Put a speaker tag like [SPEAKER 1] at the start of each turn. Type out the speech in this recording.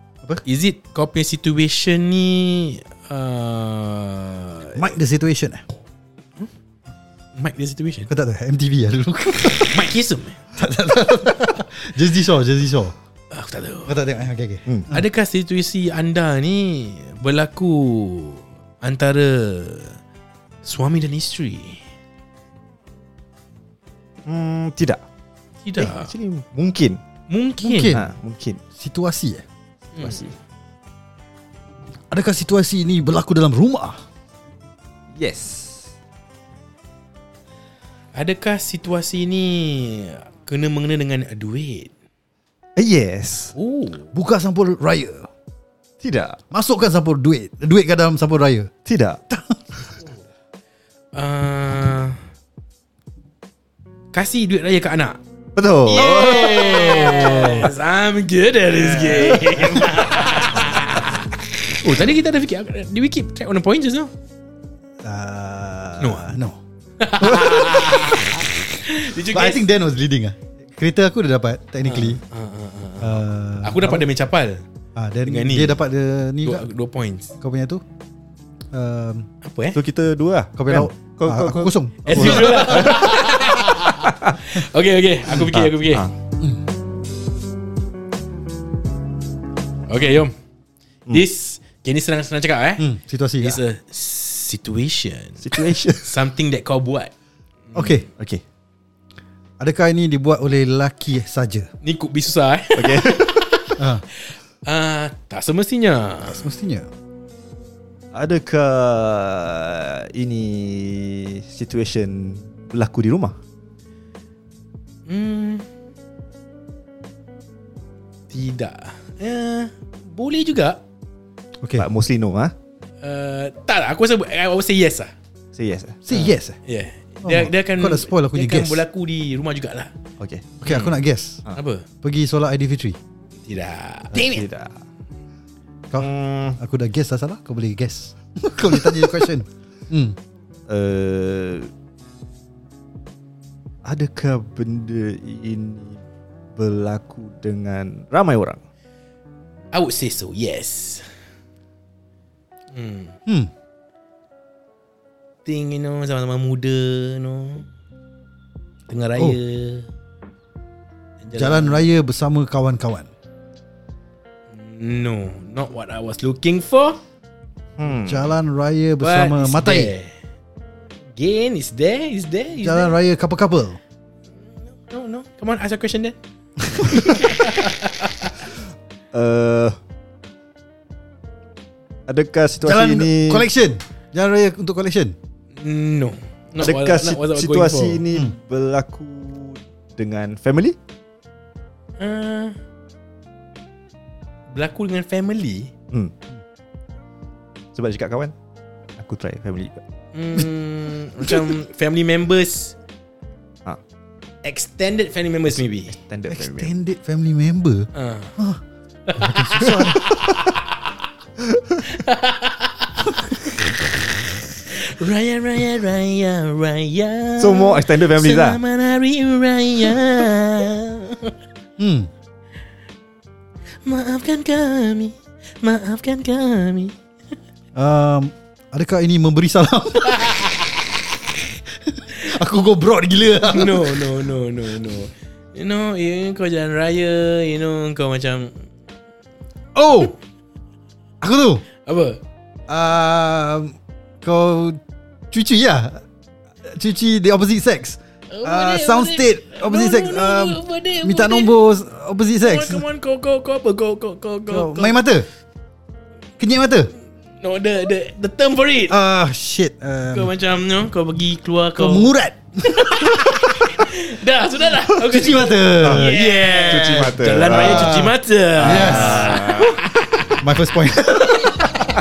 [SPEAKER 1] Apa?
[SPEAKER 2] Is it kau punya situation ni uh,
[SPEAKER 1] Mic the situation eh
[SPEAKER 2] Mike the situation
[SPEAKER 1] Kau tak tahu MTV lah dulu
[SPEAKER 2] Mike Kisum eh?
[SPEAKER 1] Jersey Shore Jersey Shore
[SPEAKER 2] Aku tak tahu
[SPEAKER 1] Kau tak tengok eh? Okay okay hmm.
[SPEAKER 2] Adakah situasi anda ni Berlaku Antara Suami dan isteri
[SPEAKER 3] Hmm, tidak.
[SPEAKER 2] Tidak
[SPEAKER 3] Eh, actually mungkin.
[SPEAKER 2] Ah. Mungkin,
[SPEAKER 1] mungkin.
[SPEAKER 3] Ha, mungkin.
[SPEAKER 1] Situasi eh
[SPEAKER 3] Masih.
[SPEAKER 1] Adakah situasi ini berlaku dalam rumah?
[SPEAKER 3] Yes.
[SPEAKER 2] Adakah situasi ni Kena mengena dengan duit
[SPEAKER 3] Eh, yes.
[SPEAKER 2] Oh
[SPEAKER 1] Buka sampul raya
[SPEAKER 3] Tidak.
[SPEAKER 1] Masukkan sampul duit Duit ke dalam sampul raya
[SPEAKER 3] Tidak.
[SPEAKER 2] uh, Kasih duit raya ke anak
[SPEAKER 3] Betul.
[SPEAKER 2] Yes I'm good at this game Oh tadi kita ada fikir Did we keep track on the point just now?
[SPEAKER 1] uh,
[SPEAKER 2] No.
[SPEAKER 1] No
[SPEAKER 2] Did you
[SPEAKER 1] But I
[SPEAKER 2] guys
[SPEAKER 1] think Dan was leading ah. Kereta aku dah dapat Technically
[SPEAKER 2] Ah,
[SPEAKER 1] uh,
[SPEAKER 2] Aku dapat dia main capal
[SPEAKER 1] ah, Dan
[SPEAKER 2] dengan ni.
[SPEAKER 1] dia dapat dia, ni
[SPEAKER 2] dua,
[SPEAKER 1] kat,
[SPEAKER 2] dua points
[SPEAKER 1] Kau punya tu um,
[SPEAKER 2] Apa eh?
[SPEAKER 3] So kita dua lah.
[SPEAKER 1] Kau
[SPEAKER 2] Kan?
[SPEAKER 1] punya lauk
[SPEAKER 3] Kau,
[SPEAKER 1] Ah, Aku
[SPEAKER 3] kau, kau,
[SPEAKER 1] kosong
[SPEAKER 2] As usual lah Okay okay Aku fikir aku fikir
[SPEAKER 3] ah.
[SPEAKER 2] Okay Yom Hmm. This Kini senang-senang cakap eh
[SPEAKER 1] hmm, Situasi
[SPEAKER 2] It's
[SPEAKER 1] ah.
[SPEAKER 2] a situation
[SPEAKER 3] Situation.
[SPEAKER 2] Something that kau buat
[SPEAKER 1] Okay
[SPEAKER 3] okay.
[SPEAKER 1] Adakah ini dibuat oleh lelaki saja?
[SPEAKER 2] Ni could be susah eh
[SPEAKER 3] Okay.
[SPEAKER 1] ah,
[SPEAKER 2] uh, Tak semestinya
[SPEAKER 1] Semestinya
[SPEAKER 3] Adakah ini situation berlaku di rumah?
[SPEAKER 2] Hmm. Tidak. Eh, boleh juga.
[SPEAKER 1] Okay
[SPEAKER 3] But mostly no ah.
[SPEAKER 2] Uh, tak lah, aku rasa I would say yes lah.
[SPEAKER 3] Say yes. eh?
[SPEAKER 1] Say yes eh?
[SPEAKER 2] Yeah. Dia,
[SPEAKER 1] Oh,
[SPEAKER 2] dia akan
[SPEAKER 1] kau dah spoil aku
[SPEAKER 2] dia
[SPEAKER 1] punya
[SPEAKER 2] akan
[SPEAKER 1] guess.
[SPEAKER 2] berlaku di rumah jugalah.
[SPEAKER 3] Okay.
[SPEAKER 1] Okay aku nak guess
[SPEAKER 3] Ah.
[SPEAKER 2] Ha. Apa?
[SPEAKER 1] Pergi solat Aidilfitri
[SPEAKER 2] Tidak.
[SPEAKER 3] Tidak.
[SPEAKER 1] Kau
[SPEAKER 3] Hmm,
[SPEAKER 1] Aku dah guess dah salah Kau boleh guess Kau boleh tanya question hmm.
[SPEAKER 3] uh, adakah benda ini berlaku dengan ramai orang?
[SPEAKER 2] I would say so, yes. Hmm.
[SPEAKER 1] Hmm.
[SPEAKER 2] Think you know Sama-sama muda you know Tengah raya
[SPEAKER 1] Oh. Jalan raya bersama kawan-kawan.
[SPEAKER 2] No Not what I was looking for
[SPEAKER 3] Hmm.
[SPEAKER 1] Jalan raya
[SPEAKER 2] But
[SPEAKER 1] bersama
[SPEAKER 2] it's
[SPEAKER 1] matai.
[SPEAKER 2] there. Again Is there Is there is
[SPEAKER 1] Jalan raya couple-couple.
[SPEAKER 2] there? No no Come on ask your question then
[SPEAKER 3] Uh, adakah situasi
[SPEAKER 1] Jalan
[SPEAKER 3] ini
[SPEAKER 1] collection. Jalan raya untuk collection.
[SPEAKER 2] No Not what-
[SPEAKER 3] adakah
[SPEAKER 2] not
[SPEAKER 3] sit-
[SPEAKER 2] what I was going for.
[SPEAKER 3] situasi ini
[SPEAKER 1] Hmm.
[SPEAKER 3] berlaku dengan family?
[SPEAKER 2] Uh, Berlaku dengan family
[SPEAKER 3] Hmm. Sebab cakap kawan, aku try family. juga.
[SPEAKER 2] Hmm, Macam Family members
[SPEAKER 3] Ha.
[SPEAKER 2] Extended family members maybe
[SPEAKER 3] Standard family.
[SPEAKER 1] Extended family member.
[SPEAKER 2] Ah. Raya Raya Raya Raya
[SPEAKER 3] So more extended families lah.
[SPEAKER 2] Selamat Hari Raya
[SPEAKER 1] Hmm.
[SPEAKER 2] Maafkan kami Maafkan kami
[SPEAKER 1] Um, adakah ini memberi salam? Aku go broad gila.
[SPEAKER 2] No no no no no You know you, Kau jalan raya You know Kau macam
[SPEAKER 1] Oh. Aku tu.
[SPEAKER 2] Apa
[SPEAKER 1] Um, kau cuci ya? Cuci the opposite sex. Uh,
[SPEAKER 2] Boleh,
[SPEAKER 1] sound
[SPEAKER 2] boleh.
[SPEAKER 1] state opposite
[SPEAKER 2] No,
[SPEAKER 1] sex.
[SPEAKER 2] no, no,
[SPEAKER 1] Um,
[SPEAKER 2] no, boleh,
[SPEAKER 1] minta
[SPEAKER 2] boleh.
[SPEAKER 1] nombor opposite sex.
[SPEAKER 2] Come on, come on, kau kau kau apa kau kau kau
[SPEAKER 1] Kau
[SPEAKER 2] kau. kau-
[SPEAKER 1] main mata. Kenyit mata.
[SPEAKER 2] No, the the the term for it.
[SPEAKER 1] Ah uh, shit.
[SPEAKER 2] Kau
[SPEAKER 1] Um,
[SPEAKER 2] macam no, kau pergi keluar
[SPEAKER 1] kau
[SPEAKER 2] kau.
[SPEAKER 1] mengurat.
[SPEAKER 2] Dah, sudah dah. Okay.
[SPEAKER 1] Cuci mata.
[SPEAKER 2] Ah. Yeah.
[SPEAKER 3] Cuci mata.
[SPEAKER 2] Eh, Jalan raya
[SPEAKER 1] Ah.
[SPEAKER 2] cuci mata.
[SPEAKER 1] Yes. My first point.